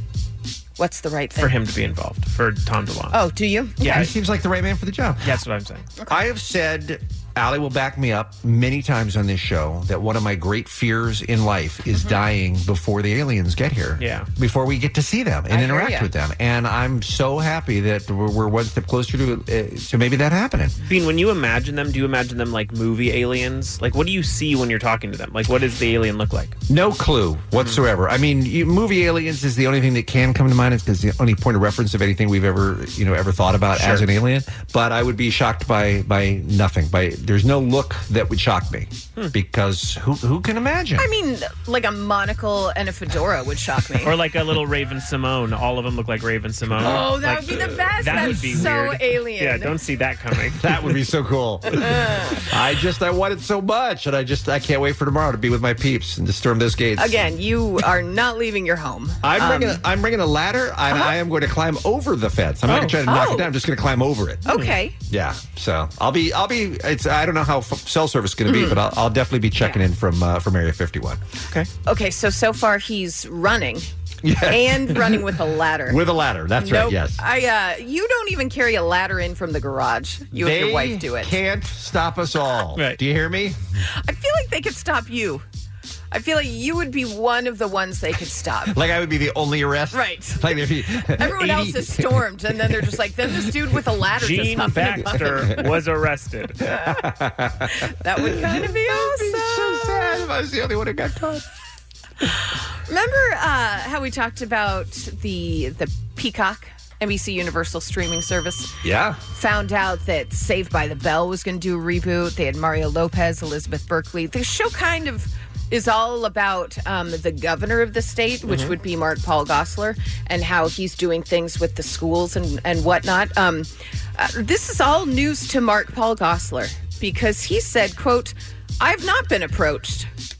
What's the right thing? for him to be involved, for Tom DeLonge. Oh, do you? Yeah. He seems like the right man for the job. That's what I'm saying. I have said, Ali will back me up many times on this show, that one of my great fears in life Mm-hmm. is dying before the aliens get here. Yeah. Before we get to see them and I hear interact ya. with them. And I'm so happy that we're, we're one step closer to, uh, to maybe that happening. Bean, when you imagine them, do you imagine them like movie aliens? Like, what do you see when you're talking to them? Like, what does the alien look like? No clue whatsoever. Mm-hmm. I mean, you, movie aliens is the only thing that can come to mind. It's because the only point of reference of anything we've ever, you know, ever thought about as Sure. an alien. But I would be shocked by by nothing. By there's no look that would shock me Hmm. because who who can imagine? I mean, like a monocle and a fedora would shock me. Or like a little Raven Simone. All of them look like Raven Simone. Oh, Like, that uh, would be the That best. That's would be so weird. alien. Yeah, don't see that coming. that would be so cool. I just I want it so much, and I just I can't wait for tomorrow to be with my peeps and to storm those gates Again, you are not leaving your home. I'm Um, bringing a, I'm bringing a ladder, and I am going to climb over the fence. I'm not Oh. going to try to knock Oh. it down. I'm just going to climb over it. Okay. Yeah, so I'll be I'll be it's I don't know how f- cell service is going to be, Mhm. but I'll, I'll definitely be checking in from uh, from Area 51 Okay, so so far he's running. Yes. And running with a ladder. with a ladder. That's right. Nope. Yes, I uh you don't even carry a ladder in from the garage. You they and your wife do it. Can't stop us all. Right. Do you hear me? I feel like they could stop you. I feel like you would be one of the ones they could stop. Like I would be the only arrest. Right. Like there'd be Everyone 80 else is stormed, and then they're just like, then this dude with a ladder Gene just huffing and puffing. Baxter was arrested. That would kind of be awesome. so sad if I was the only one who got caught. Remember uh, how we talked about the the Peacock NBC Universal streaming service? Yeah. Found out that Saved by the Bell was going to do a reboot. They had Mario Lopez, Elizabeth Berkley. The show kind of is all about um, the governor of the state, which Mhm. Mm-hmm. would be Mark Paul Gossler, and how he's doing things with the schools and and whatnot. Um, uh, this is all news to Mark Paul Gossler because he said, "quote I've not been approached."